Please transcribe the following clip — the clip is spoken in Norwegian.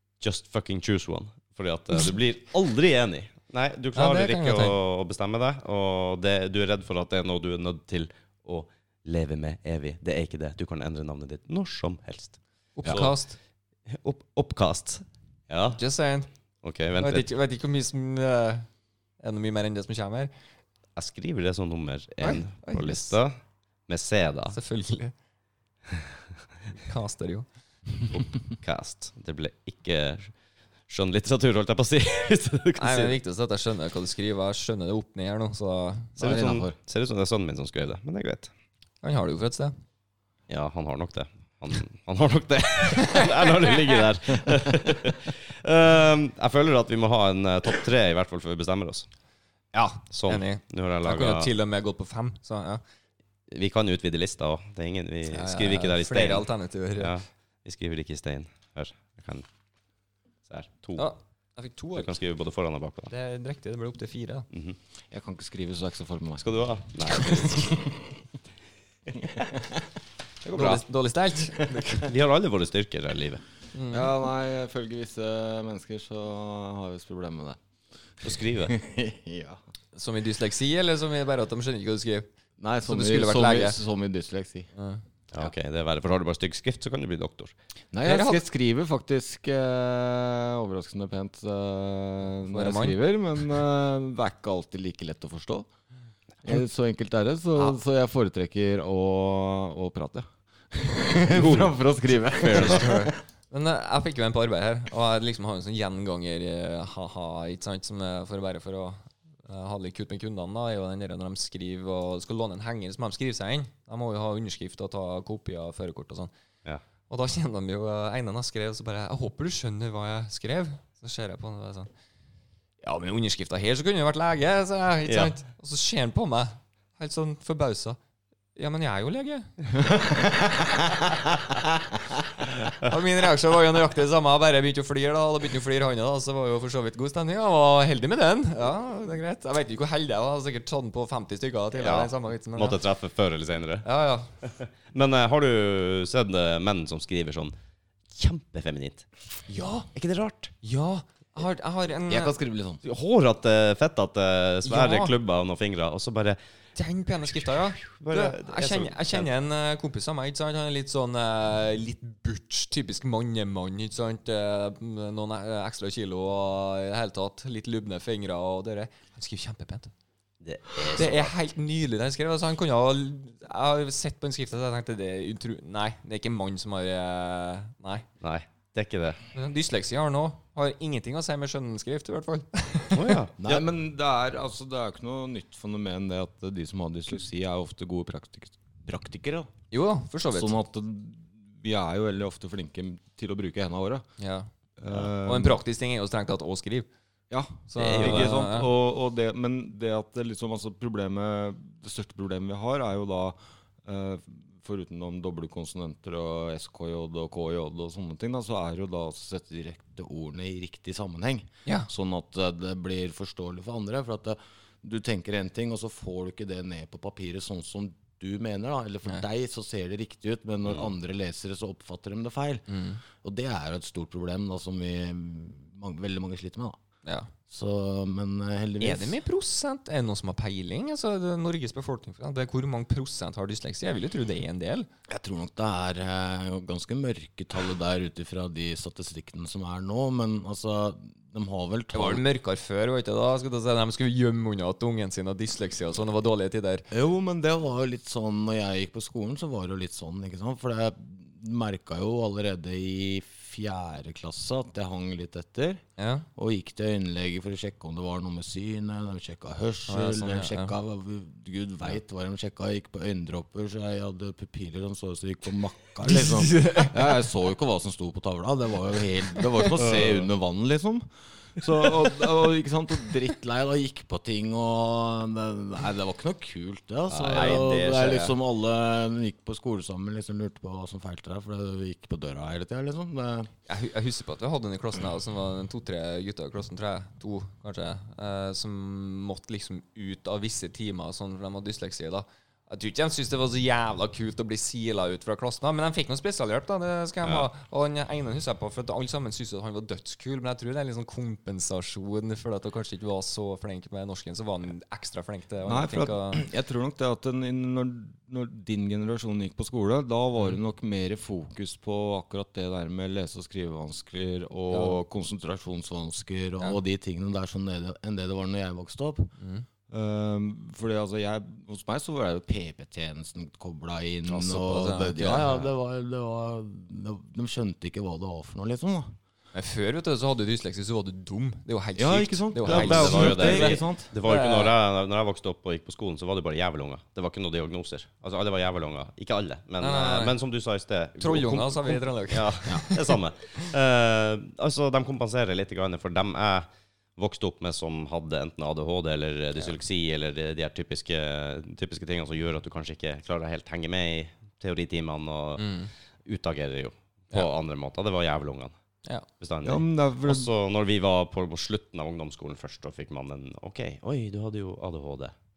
'just fucking choose one'. Fordi at eh, du blir aldri enig. Nei, du klarer det kan ikke jeg å, å bestemme deg, og det, du er redd for at det er noe du er nødt til å leve med evig. Det er ikke det. Du kan endre navnet ditt når som helst. Oppkast. Opp, oppkast. Ja, Just saying. OK, Jeg vent vet litt. ikke, vet ikke hvor mye som eh, Er det mye mer enn det som kommer her? Jeg skriver det som nummer én Oi, oi, på yes. lista. Med C, da. Selvfølgelig. Kaster, jo. Cast. Det ble ikke skjønnlitteratur, holdt jeg på å si. Hvis du Nei, kan men Det si. det. viktigste er at jeg skjønner hva du skriver. Jeg skjønner det opp ned her nå, så Ser ut, Nei, som, innenfor. ser ut som det er sønnen min som skrev det, men det er greit. han har det jo fra et sted. Ja, han har nok det. Han, han har nok det. Jeg lar det ligge der. um, jeg føler at vi må ha en eh, topp tre, i hvert fall før vi bestemmer oss. Ja, Sånn. Enig. Nå har jeg Jeg kunne jo laget- til og med gått på fem. Så, ja. Vi kan jo utvide lista òg. Vi skriver ikke der i Flere stein. alternativer. Ja. Ja, vi skriver ikke i stein. Hør. Jeg kan Se her. To. jeg fikk to. Du kan skrive både foran og bakpå. Det er riktig, det ble opp til fire. Da. Jeg kan ikke skrive, så det er ikke så for meg. Skal du ha? Nei. Det går bra. Dårlig, dårlig stelt. Vi har alle våre styrker her i livet. Ja, nei, ifølge visse mennesker så har vi et problem med det. Å skrive. ja. Som i dysleksi, eller som i bare at de skjønner ikke hva du skriver? Nei, som, du i- skulle vært som, i- lege. som i dysleksi. Ja, ok, det er verre. For har du bare stygg skrift, så kan du bli doktor. Nei, jeg, Dere hadde- skri- skriver faktisk eh, overraskende pent eh, når en jeg mann. skriver, men eh, det er ikke alltid like lett å forstå. Eh, Så enkelt er det, så, så jeg foretrekker å, å prate. Framfor å skrive. Men eh, jeg fikk jo en på arbeid her, og jeg liksom har en sånn gjenganger eh, ha-ha, ikke sant, som er for bare for å eh, ha det litt kutt med kundene, da, er jo den der når de skriver og skal låne en henger, så må de skrive seg inn. De må jo ha underskrift og ta kopi av førerkort og sånn. Ja. Og da kjenner de jo eh, Einan har skrevet, så bare Jeg håper du skjønner hva jeg skrev. Så ser jeg på han og er sånn Ja, men underskrifta her, så kunne du vært lege, sa jeg. Ikke Ja. sant? Og så ser han på meg, helt sånn forbausa. Ja, men jeg er jo lege. og min reaksjon var jo nøyaktig det samme. Jeg bare begynte å flire, da. Og da begynte han å flire, han òg, så var jo for så vidt god stemning. Jeg var heldig med den. Ja, det er greit. Jeg vet ikke hvor heldig jeg var. Jeg har Sikkert tatt den på 50 stykker tidligere. Ja. den samme vitsen, men Måtte treffe før eller senere. ja. ja, ja. Men eh, har du sett eh, menn som skriver sånn kjempefeminint? Ja! Er ikke det rart? Ja! Jeg har, jeg har en Jeg kan skrive litt sånn. Hårete, fettete, svære Ja. klubber og noen fingre, og så bare Den pene skrifta, ja. Du, Bare- det er jeg, kjenner, så- jeg kjenner en eh, kompis av meg. ikke sant? Han er litt sånn eh, litt butch, typisk mannemann. ikke sant? Eh, Noen eh, ekstra kilo og i det hele tatt litt lubne fingre og det der. Han skriver kjempepent. det, Det er helt nydelig, det han skrev. Altså, han kunne ha, jeg har sett på den skrifta og jeg tenkte det er utro... Nei, det er ikke en mann som har eh, Nei. Nei, det er ikke det. Men Dysleksi har han òg. Har ingenting å si med skjønnskrift, i hvert fall. Å ja. Nei, men det er, altså, det er jo ikke noe nytt fenomen det at de som har dysleksi, er ofte gode praktik praktikere. da. Jo da, for så vidt. Sånn at vi er jo veldig ofte flinke til å bruke hendene våre. Ja. Eh, Og en praktisk ting er jo strengt tatt å skrive. Ja, Så- ikke sant? Ja. Og, og det, men det at det liksom, altså problemet, det største problemet vi har, er jo da eh, Foruten om doble konsonanter og SKJ og KJ og sånne ting, da, så er det jo da å sette de rette ordene i riktig sammenheng. Ja. Sånn at eh, det blir forståelig for andre. For at eh, du tenker én ting, og så får du ikke det ned på papiret sånn som du mener. da Eller for deg så ser det riktig ut, men når andre lesere så oppfatter de det feil. Og det er jo et stort problem da som vi, mange, veldig mange sliter med. da Ja. så, men eh, heldigvis Er det mye prosent? Er det noen som har peiling? Altså, det er Norges befolkning, for eksempel. Hvor mange prosent har dysleksi? Jeg vil jo tro det er en del. Jeg tror nok det er eh, ganske mørketallet der ut ifra de statistikkene som er nå. Men altså, de har vel Det var tall vel mørkere før, var det ikke da? Skulle jeg si, de skulle gjemme unna at ungen sin har dysleksi og sånn. Det var dårlige tider. Jo, men det var jo litt sånn Når jeg gikk på skolen, så var det jo litt sånn, ikke sant. For jeg merka jo allerede i fjerde klasse at jeg hang litt etter. Ja. Og gikk til øyelege for å sjekke om det var noe med synet. De sjekka hørsel. Å, ja, sånn, de ja, sjekka, Gud veit hva de sjekka. Jeg gikk på øyendråper, så jeg hadde pupiller som så ut som de gikk på makka. Liksom. Ja, jeg så jo ikke hva som sto på tavla. Det var jo helt, det var jo som å se under vann, liksom. Så, og, og, ikke sant? og drittlei da gikk på ting og det, Nei, det var ikke noe kult, det. Altså. Nei, det Og det er skjer, ja. liksom alle vi gikk på skole sammen liksom lurte på hva som feilte deg, for det gikk på døra hele tida, liksom. Det, Jeg, hu- jeg husker på at vi hadde en i klassen her, som var en to-tre gutter i klassen, tror jeg, to kanskje, eh, som måtte liksom ut av visse timer, og sånn, for de hadde dysleksi. da. Jeg tror ikke de syntes det var så jævla kult å bli sila ut fra klassen, da, men de fikk noe spesialhjelp. da, det skal de ha. Og han ene husker jeg på, for at alle sammen syntes at han var dødskul, men jeg tror det er litt sånn kompensasjon for at han kanskje ikke var så flink med norsken, så var han ekstra flink til Nei, andre for ting. at, og- jeg tror nok det at den, når, når din generasjon gikk på skole, da var det nok mer fokus på akkurat det der med lese- og skrivevansker og konsentrasjonsvansker og, og de tingene der som det, enn det det var når jeg vokste opp. Um, fordi altså jeg, Hos meg så var det jo PP-tjenesten kobla inn. Ja, såpass, og ja, det, ok, ja, ja, ja. det var, det var det, De skjønte ikke hva det var for noe, liksom. da Men før vet du, så hadde du dysleksi, så var du dum. Det er jo helt Ja, sykt. ikke sant? Det Det er jo er- Det var jo det er helt absolutt det. det, ikke sant? Det var jo ikke når jeg, når jeg vokste opp og gikk på skolen, så var det bare jævelunger. Det var ikke noen diagnoser. Altså, alle var jævelunger. Ikke alle, men, eh, Nei, nei, nei. men som du sa i sted Trollunger, sa vi i Trøndelag. Ja, det samme. Eh, altså, de kompenserer litt grann for dem jeg vokste opp med som hadde enten ADHD eller dysleksi eller de de her typiske, typiske tingene som gjør at du kanskje ikke klarer å helt henge med i teoritimene, og Mm. utagerer jo på andre måter. Det var jævelungene Ja. bestandig. det er Og så når vi var på, på slutten av ungdomsskolen først, og fikk man en OK, oi, du hadde jo ADHD.